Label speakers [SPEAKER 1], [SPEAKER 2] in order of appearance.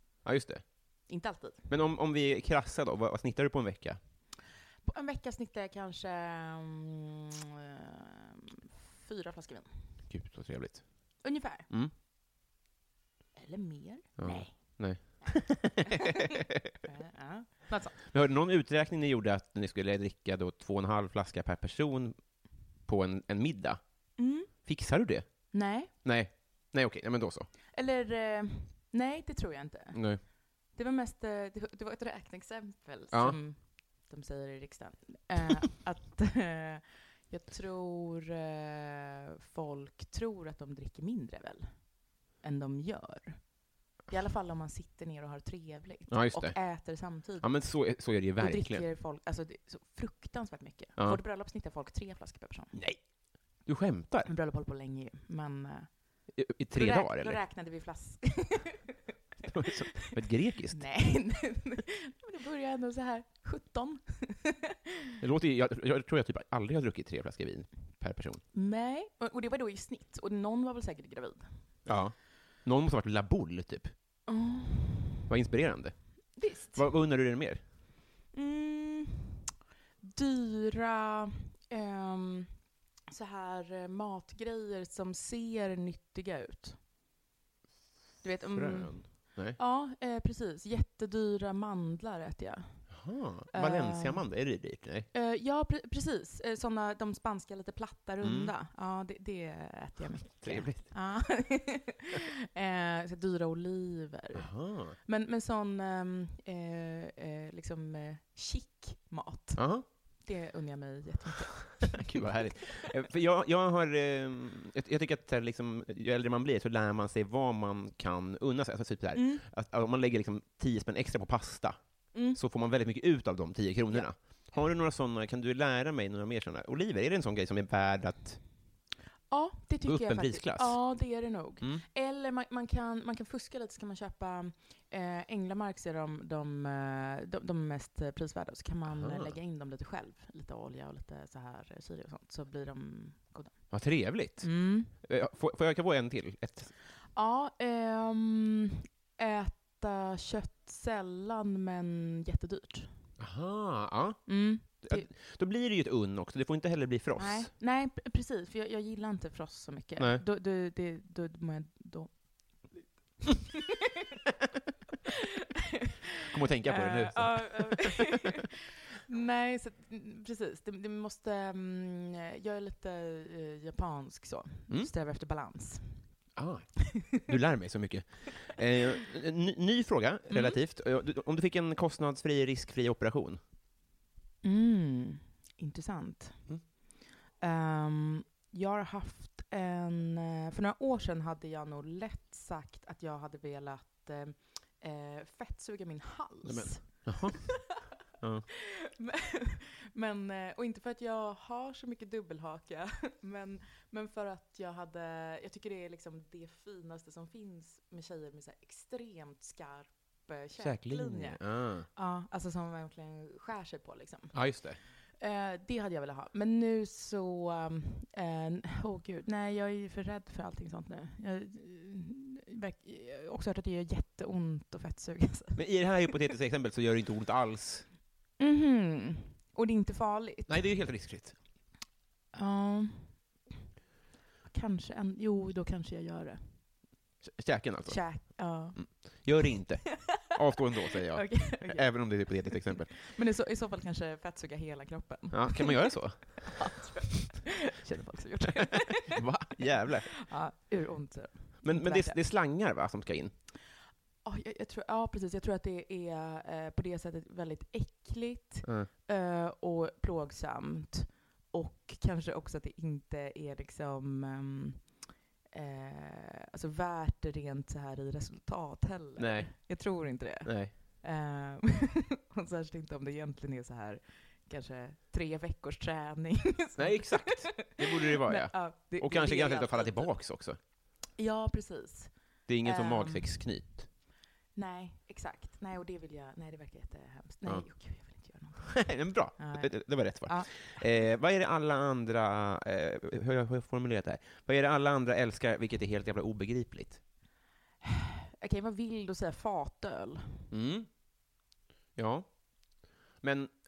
[SPEAKER 1] Ja, just det.
[SPEAKER 2] Inte alltid.
[SPEAKER 1] Men om, om vi krassar då, vad, vad snittar du på en vecka?
[SPEAKER 2] På en vecka snittar jag kanske mm, eh, fyra flaskor vin.
[SPEAKER 1] Gud, så trevligt.
[SPEAKER 2] Ungefär.
[SPEAKER 1] Mm.
[SPEAKER 2] Eller mer?
[SPEAKER 1] Ja.
[SPEAKER 2] Nej.
[SPEAKER 1] Nej.
[SPEAKER 2] Eh, ja. Något sånt.
[SPEAKER 1] Jag hörde någon uträkning ni gjorde att ni skulle dricka då två och en halv flaska per person på en, en middag.
[SPEAKER 2] Mm.
[SPEAKER 1] Fixar du det?
[SPEAKER 2] Nej.
[SPEAKER 1] Nej. Nej, okej. Nej, men då så.
[SPEAKER 2] Eller, eh, nej det tror jag inte.
[SPEAKER 1] Nej.
[SPEAKER 2] Det var mest, eh, det det var ett räkneexempel
[SPEAKER 1] Ja.
[SPEAKER 2] som de säger i riksdagen. Eh, att eh, jag tror eh, folk tror att de dricker mindre väl, än de gör. I alla fall om man sitter ner och har trevligt
[SPEAKER 1] Ja, just
[SPEAKER 2] och
[SPEAKER 1] det.
[SPEAKER 2] äter samtidigt.
[SPEAKER 1] Ja, men så, är- så är det ju
[SPEAKER 2] Då
[SPEAKER 1] verkligen.
[SPEAKER 2] dricker folk alltså, det är så fruktansvärt mycket.
[SPEAKER 1] Ja.
[SPEAKER 2] På vårt bröllop snittar folk tre flaskor per person.
[SPEAKER 1] Nej. Du skämtar?
[SPEAKER 2] Men bröllop håller på länge ju, men... eh,
[SPEAKER 1] I, i tre
[SPEAKER 2] då räk-
[SPEAKER 1] dagar,
[SPEAKER 2] Då
[SPEAKER 1] eller?
[SPEAKER 2] räknade vi flaskor.
[SPEAKER 1] Det var så- det var ett grekiskt?
[SPEAKER 2] Nej, nej, nej. men det börjar ändå så här 17.
[SPEAKER 1] Det låter ju, jag, jag tror jag typ aldrig har druckit tre flaskor vin per person.
[SPEAKER 2] Nej, och och det var då i snitt. Och någon var väl säkert gravid.
[SPEAKER 1] Ja. Någon måste ha varit Laboul, typ. Vad
[SPEAKER 2] Typ.
[SPEAKER 1] inspirerande.
[SPEAKER 2] Visst.
[SPEAKER 1] Vad, vad undrar du dig mer?
[SPEAKER 2] Mm, dyra ehm, så här eh, matgrejer som ser nyttiga ut. Du vet, mm,
[SPEAKER 1] Frön? Nej.
[SPEAKER 2] ja eh, precis. Jättedyra mandlar äter jag.
[SPEAKER 1] Jaha.
[SPEAKER 2] Eh.
[SPEAKER 1] Valenciamandel, är det dyrt? Nej.
[SPEAKER 2] Eh, ja, pre- precis. Eh, såna, de spanska lite platta,
[SPEAKER 1] Mm.
[SPEAKER 2] runda. Ja, det, det äter jag mycket.
[SPEAKER 1] Trevligt.
[SPEAKER 2] Ja. eh, så dyra oliver.
[SPEAKER 1] Jaha.
[SPEAKER 2] Men, men sån ehm, eh, eh, liksom eh, chic mat,
[SPEAKER 1] Jaha.
[SPEAKER 2] det unnar jag mig jättemycket.
[SPEAKER 1] Gud vad härligt. Eh, För jag, jag, har, eh, jag, jag tycker att så här, liksom, ju äldre man blir så lär man sig vad man kan unna sig. Alltså, typ så här,
[SPEAKER 2] Mm.
[SPEAKER 1] att, att om man lägger liksom 10 spänn extra på pasta
[SPEAKER 2] Mm.
[SPEAKER 1] så får man väldigt mycket ut av de 10 kronorna. Har du några sådana, kan du lära mig några mer sådana? Oliver, är det en sån grej som är värd att...
[SPEAKER 2] Ja, det tycker
[SPEAKER 1] upp
[SPEAKER 2] jag
[SPEAKER 1] en
[SPEAKER 2] faktiskt.
[SPEAKER 1] prisklass.
[SPEAKER 2] Ja, det är det nog.
[SPEAKER 1] Mm.
[SPEAKER 2] Eller man, man, kan, man kan fuska lite, så kan man köpa eh, Änglamarks är de, de, eh, de, de mest eh, prisvärda, och så kan man eh,
[SPEAKER 1] Aha.
[SPEAKER 2] lägga in dem lite själv. Lite olja och lite så här eh, syre och sånt, så blir de goda.
[SPEAKER 1] Vad
[SPEAKER 2] Mm.
[SPEAKER 1] trevligt. Eh, Får, får jag kan få en till? Ett.
[SPEAKER 2] Ja, ehm, äta kött sällan men jättedyrt.
[SPEAKER 1] Aha, ja.
[SPEAKER 2] Mm.
[SPEAKER 1] Då blir det ju ett unn också, det får inte heller bli fross.
[SPEAKER 2] Nej, nej p- precis. För jag, jag gillar inte frost så mycket.
[SPEAKER 1] Nej.
[SPEAKER 2] Då, då, det, då, då, mår jag då.
[SPEAKER 1] Kom och tänka på det nu.
[SPEAKER 2] Eh, ja, eh, nej, så, att, mm, precis. Det, det måste, mm, jag är lite eh, japansk så.
[SPEAKER 1] Mm.
[SPEAKER 2] Strävar efter balans.
[SPEAKER 1] Ah, du lär mig så mycket. Eh, ny, ny fråga, relativt. Eh, du- Om du fick en kostnadsfri, riskfri operation?
[SPEAKER 2] Mm, intressant.
[SPEAKER 1] Mm.
[SPEAKER 2] Ehm, jag har haft en... eh, För några år sedan hade jag nog lätt sagt att jag hade velat eh, eh, fettsuga min
[SPEAKER 1] Nämen.
[SPEAKER 2] hals.
[SPEAKER 1] Jaha. Ja.
[SPEAKER 2] Men, men, eh, och inte för att jag har så mycket dubbelhaka, men, men för att jag hade... Jag tycker det är liksom det finaste som finns med tjejer med så här extremt skarp eh, käklinje.
[SPEAKER 1] Ah.
[SPEAKER 2] Ja, alltså som verkligen skär sig på liksom.
[SPEAKER 1] Ja, Ah, just det.
[SPEAKER 2] Eh, det hade jag velat ha. Men nu så... um, eh, Åh gud, nej jag är ju för rädd för allting sånt nu. Jag, eh, verk- jag har också hört att det gör jätteont att fettsuga sig.
[SPEAKER 1] Men i det här hypotetiska exemplet så gör det inte ont alls.
[SPEAKER 2] Mhm. Och det är inte farligt?
[SPEAKER 1] Nej, det är helt riskfritt.
[SPEAKER 2] Ja. Kanske en... Jo, då kanske jag gör det.
[SPEAKER 1] Kä- Käken alltså.
[SPEAKER 2] Käk... Ja.
[SPEAKER 1] Gör det inte. Avstå ändå, säger jag. Eh.
[SPEAKER 2] Okej, okej.
[SPEAKER 1] Även om det är ett hypotetiskt exempel.
[SPEAKER 2] Men i så, i så fall kanske fettsuga hela kroppen.
[SPEAKER 1] Ja, kan man göra så?
[SPEAKER 2] Känner folk som gjort det.
[SPEAKER 1] Va? Jävlar.
[SPEAKER 2] ja, ur ont.
[SPEAKER 1] Men, men det,
[SPEAKER 2] Värt det.
[SPEAKER 1] är, det är slangar, va, som ska in?
[SPEAKER 2] Ja, jag, jag tror, ja, precis. Jag tror att det är eh, på det sättet väldigt äckligt.
[SPEAKER 1] Mm.
[SPEAKER 2] eh, och plågsamt. Och kanske också att det inte är liksom ehm, eh, alltså värt det rent så här i resultat heller.
[SPEAKER 1] Nej.
[SPEAKER 2] Jag tror inte det.
[SPEAKER 1] Nej.
[SPEAKER 2] Eh, och särskilt inte om det egentligen är så här kanske tre veckors träning.
[SPEAKER 1] Nej, exakt. Det borde det vara,
[SPEAKER 2] Men,
[SPEAKER 1] ja.
[SPEAKER 2] ja, det-
[SPEAKER 1] Och
[SPEAKER 2] det-
[SPEAKER 1] kanske
[SPEAKER 2] det är
[SPEAKER 1] ganska
[SPEAKER 2] alltså
[SPEAKER 1] lätt att falla
[SPEAKER 2] alltid-
[SPEAKER 1] tillbaks också.
[SPEAKER 2] Ja, precis.
[SPEAKER 1] Det är ingen som
[SPEAKER 2] Ehm.
[SPEAKER 1] magsäcksknyt.
[SPEAKER 2] Nej, exakt. Nej, och det vill jag. Nej, det verkar jättehemskt. Nej,
[SPEAKER 1] Ja.
[SPEAKER 2] oh, gud, jag vill inte göra någonting.
[SPEAKER 1] Nej, men bra.
[SPEAKER 2] Ja,
[SPEAKER 1] Det,
[SPEAKER 2] ja.
[SPEAKER 1] det- det var rätt svar. Eh, vad är det alla andra, eh, hur, har jag- hur har jag formulerat det här? Vad är det alla andra älskar, vilket är helt jävla obegripligt?
[SPEAKER 2] Okej, vad vill du säga? Fatöl?
[SPEAKER 1] Mm. Ja. Men,